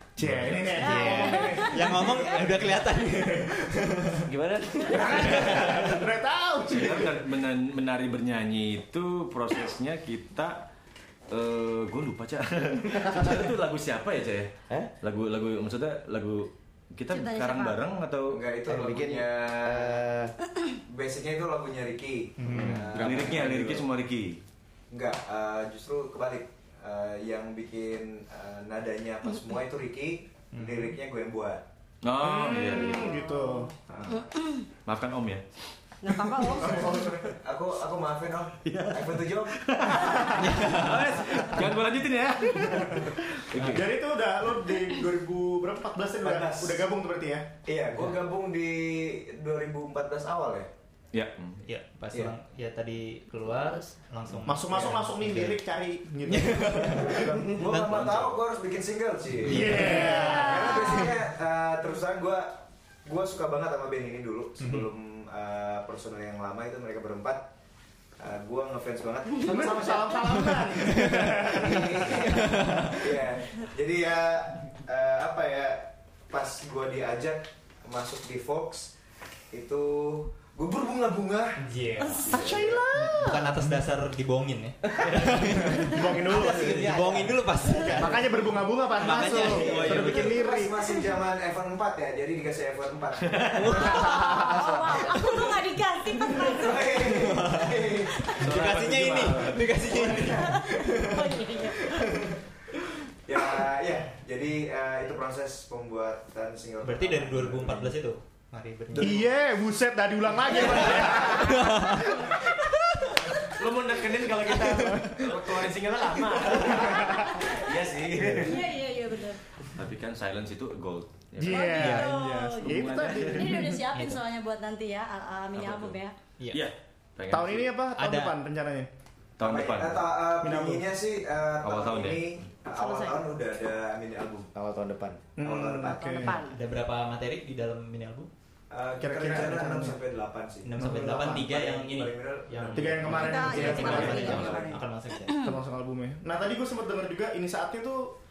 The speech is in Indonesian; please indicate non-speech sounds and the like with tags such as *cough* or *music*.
Cie, ini nih. Cie. yang ngomong eh, udah kelihatan Gimana? Udah tahu. Cie. Jadi benar- benar- kan menari bernyanyi itu prosesnya kita eh gue lupa cak *laughs* sebenarnya itu lagu siapa ya cak ya Eh? lagu lagu maksudnya lagu kita Ciptaan sekarang siapa? bareng atau Enggak itu Yang bikin lagunya eh, Hmm. basicnya itu lagunya Ricky. Nah, liriknya liriknya semua Ricky Enggak, eh, justru kebalik. Eh, yang bikin eh, nadanya apa semua itu Ricky, Hmm. liriknya gue yang *laughs* buat. oh iya iya. Hmm, gitu. maafkan om *laughs* ya Nggak apa-apa oh. om. Aku aku maafin om. Iya. iPhone 7 om. jangan gue lanjutin ya Jadi itu udah lo di 2000 berapa 14 ya udah 14. udah gabung tuh berarti ya. Iya, gue gabung di 2014 awal ya. ya ya pas Iya. lang- ya tadi keluar langsung Iya. Masuk masuk masuk nih lirik cari gitu. gue gak mau tahu gue harus bikin single sih. Iya. Karena basicnya eh, terus terang gue gue suka banget sama band ini Mhm. dulu sebelum eh, personel yang lama itu mereka berempat. gue ngefans banget. Sama salam salaman. Iya. Jadi ya eh, apa ya pas gue diajak masuk di Fox itu gue berbunga-bunga. Iya. bukan atas dasar dibohongin ya Dibohongin dulu. Iya, dibohongin dulu pas Iya. Makanya berbunga-bunga pas Makanya, masuk. iya, iya, Sudah Oh, bikin lirik. Pas masih zaman iPhone 4 ya, jadi dikasih iPhone *laughs* 4. *laughs* Oh, wow. Aku tuh nggak dikasih pas masuk. dikasihnya ini dikasihnya ini Oh, iya, iya. ya, ya. Jadi eh, itu proses pembuatan single. berarti dari pertama. 2014 itu mari bernyanyi Iya, buset dah diulang lagi. Iya. lo mau nekenin kalau kita keluarin single lama Iya sih. Iya iya iya benar. tapi kan silence itu gold ya kan? Iya, iya. Ya, itu tadi. Ini udah siapin soalnya buat nanti ya uh, uh, mini Apa album tuh? ya. Iya. Iya. Pengen Tahun sih. ini apa? Tahun Ada. depan rencananya. tahun depan Eh, ta- eh, Mini album. pinginnya sih eh, Awal tahun ya? ini eh, awal Selesai. tahun udah ada mini album. awal tahun depan. Hmm, Awal tahun depan. Tahun Oke. depan. ada berapa materi di dalam mini album Eh, Kira-kira Kira-kira ada 6 tahun sampai 8 sih. 6 sampai 8 tiga yang ini Paling bener, Tiga yang kemarin. Kita- tiga iya, yang kemarin. kemarin. akan masuk ya termasuk albumnya. Nah tadi gue sempat dengar juga ini saatnya tuh